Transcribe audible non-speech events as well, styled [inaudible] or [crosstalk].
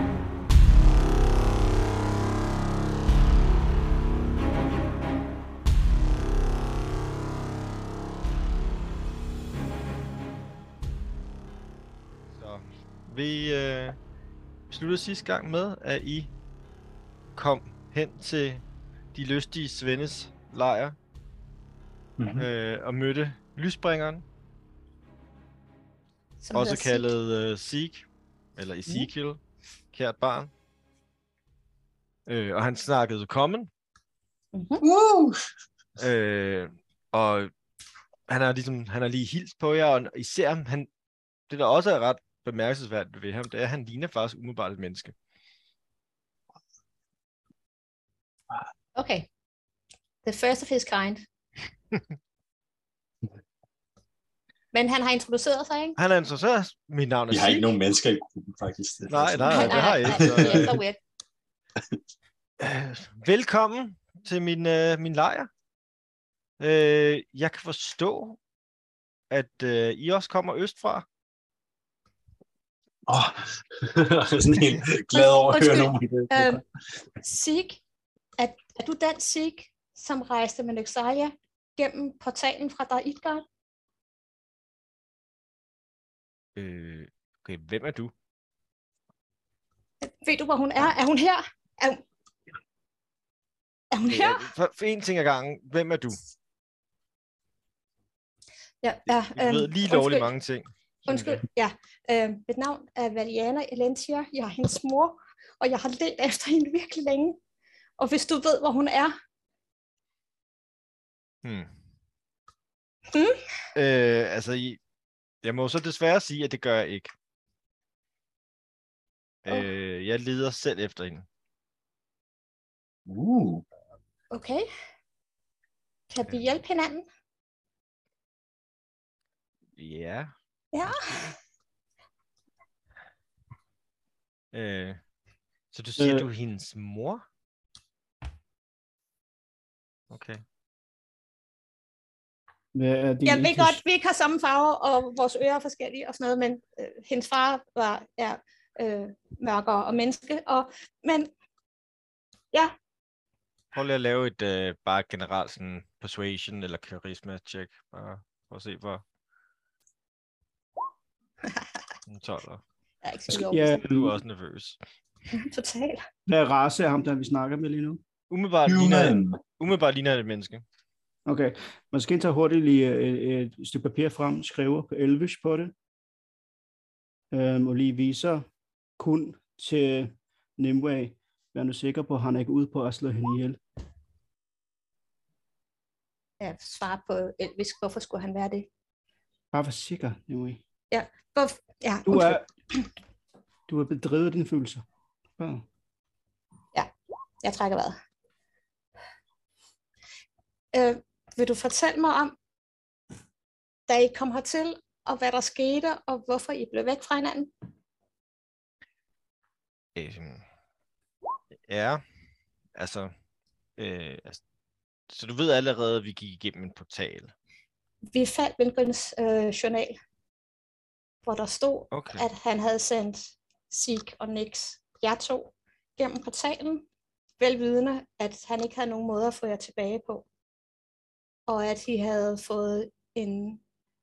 vi øh, sluttede sidste gang med, at I kom hen til de lystige Svendes lejr Mm-hmm. øh, og mødte lysbringeren, Som også kaldet øh, Seek, eller Ezekiel, kært barn. Øh, og han snakkede common, Uh! øh, og han har ligesom, han har lige hilst på jer, og især han, det der også er ret bemærkelsesværdigt ved ham, det er, at han ligner faktisk umiddelbart et menneske. Okay. The first of his kind. [laughs] Men han har introduceret sig, ikke? Han er interesseret. Mit navn er Vi har ikke nogen mennesker i gruppen, faktisk. Det Nej, nej, [laughs] det har jeg ikke. Det er Så, weird. [laughs] velkommen til min, øh, min lejr. Øh, jeg kan forstå, at øh, I også kommer østfra. Åh, [laughs] sådan helt glad over at høre nogen. Øhm, Sig, er, er du den Sig, som rejste med Nexalia gennem portalen fra Daidgard? Øh, okay, hvem er du? Ved du, hvor hun er? Er hun her? Er hun, er hun her? Øh, For, for en ting ad gangen, hvem er du? Ja, ja, Jeg ved lige lovligt mange ting. Undskyld, ja. Øh, mit navn er Valiana Elentia. Jeg er hendes mor, og jeg har let efter hende virkelig længe. Og hvis du ved, hvor hun er, Hmm. Hmm? Øh, altså, jeg må så desværre sige, at det gør jeg ikke. Åh. Øh, jeg leder selv efter hende. Uh, okay? Kan vi hjælpe hinanden? Ja. Ja. Øh, så du siger, Øh. du er hendes mor? Okay. Hvad er din Jeg ved indflydelse? godt, vi ikke har samme farver, og vores ører er forskellige og sådan noget, men øh, hendes far var er, øh, mørkere og menneske. Og, men Prøv lige at lave et øh, bare generelt sådan persuasion eller charisma check. Bare for at se, hvor... En 12'er. [laughs] jeg er ikke så Ja, Du er også nervøs. [laughs] Total. hvad race er ham, der vi snakker med lige nu? Umiddelbart ligner, human. umiddelbart ligner det et menneske. Okay, måske tage hurtigt lige et, et stykke papir frem, skriver på elvish på det, øhm, og lige viser kun til Nimue. Vær nu sikker på, at han er ikke ude på at slå hende ihjel. Jeg svarer på Elvis, hvorfor skulle han være det? Bare vær sikker, Nimue. Hvor, ja, Du er, [clears throat] du er bedrevet dine følelser. Bare. Jeg trækker vejret. Øh, vil du fortælle mig om, da I kom hertil, og hvad der skete, og hvorfor I blev væk fra hinanden? Øhm, ja, altså, øh, altså, så du ved allerede, at vi gik igennem en portal. Vi fandt Lindgrens øh, journal, hvor der stod, Okay. at han havde sendt Sig og Nix, jer to, gennem portalen, velvidende, at han ikke havde nogen måde at få jer tilbage på. Og at I havde fået en